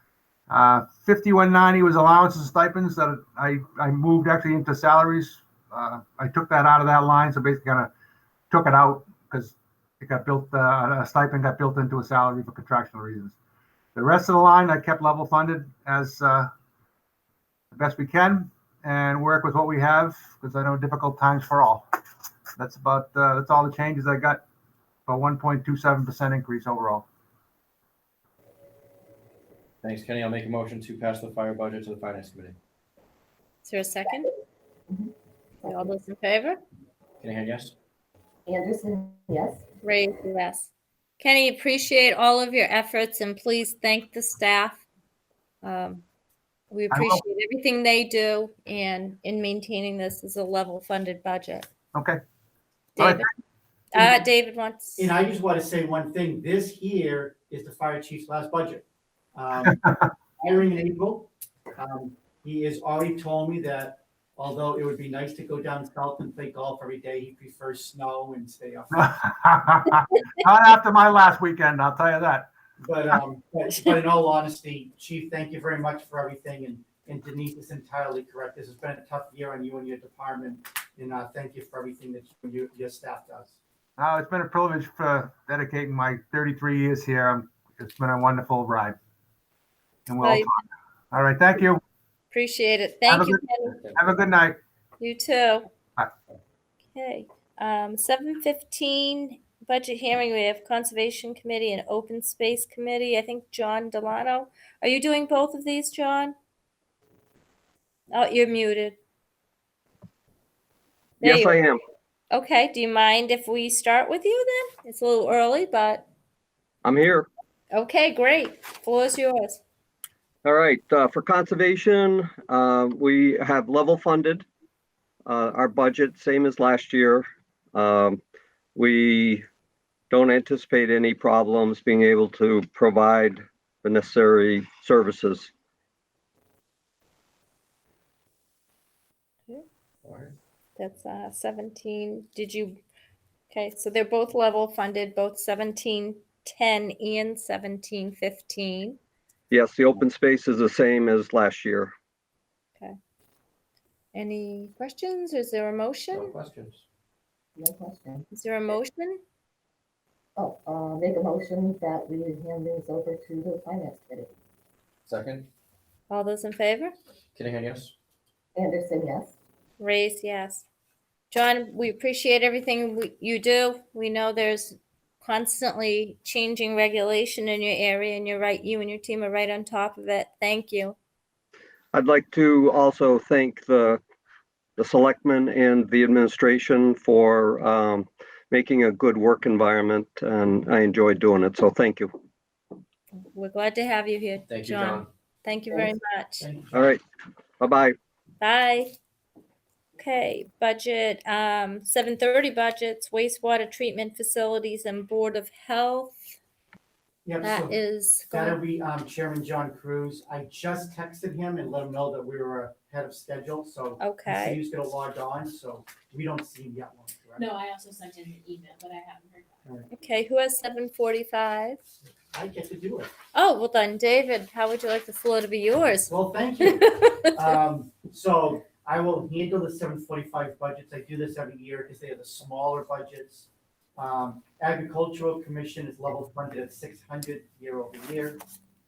Uh, fifty-one ninety was allowances and stipends that I, I moved actually into salaries. Uh, I took that out of that line, so basically kind of took it out because it got built, uh, a stipend got built into a salary for contractual reasons. The rest of the line I kept level funded as, uh, the best we can and work with what we have because I know difficult times for all. That's about, uh, that's all the changes I got. A one point two seven percent increase overall. Thanks, Kenny. I'll make a motion to pass the fire budget to the finance committee. Is there a second? Mm-hmm. All those in favor? Kenny, Head, yes? Anderson, yes. Ray, yes. Kenny, appreciate all of your efforts and please thank the staff. Um, We I will. appreciate everything they do and in maintaining this as a level funded budget. Okay, All right. David, uh, David wants, And I just want to say one thing, this here is the fire chief's last budget. Um, Hiring in April, um, he has already told me that although it would be nice to go down south and play golf every day, he prefers snow and stay up. not after my last weekend, I'll tell you that. But, um, but but in all honesty, chief, thank you very much for everything, and, and Denise is entirely correct, this has been a tough year on you and your department, and, uh, thank you for everything that you- you, your staff does. Uh, it's been a privilege for dedicating my 33 years here. Um, It's been a wonderful ride. And we'll, Well, you- all right, thank you. appreciate it. Have Thank a you, good- Kenny. Have a good night. You too. Bye. Okay, um, seven fifteen, budget hearing, we have Conservation Committee and Open Space Committee, I think John Delano. Are you doing both of these, John? Oh, you're muted. There Yes, you- I am. Okay, do you mind if we start with you then? It's a little early, but, I'm here. okay, great, floor is yours. All right, uh, for conservation, uh, we have level funded, uh, our budget, same as last year. Um, we don't anticipate any problems being able to provide the necessary services. All right. That's uh, 17, did you, okay, so they're both level funded, both 1710 and 1715. Yes, the open space is the same as last year. Any questions? Is there a No motion? questions. No question. Is there a motion? Oh, uh, make a motion that we hand these over to the finance committee. Second, All those in favor? Kenny, Head, yes? Anderson, yes. Raise yes. John, we appreciate everything we- you do. We know there's constantly changing regulation in your area, and you're right, you and your team are right on top of it. Thank you. I'd like to also thank the, the selectmen and the administration for, um, making a good work environment and I enjoy doing it, so thank you. We're glad to have you here, Thank you, John. John. Thank you very much. Thank you. All right, bye-bye. Bye. Okay, budget, um, seven thirty budgets, wastewater treatment facilities and Board of Health. Yep, so- That is, That'll going- be um, Chairman John Cruz. I just texted him and let him know that we were ahead of schedule, so. okay. He's gonna log on, so we don't see him yet. Lauren, correct? No, I also sent in an email, but I haven't heard back. Okay, who has seven forty-five? I get to do it. Oh, well then, David, how would you like the floor to be yours? Well, thank you. Um, so I will handle the seven forty-five budgets. I do this every year because they are the smaller budgets. Um, agricultural commission is level funded at six hundred year over year.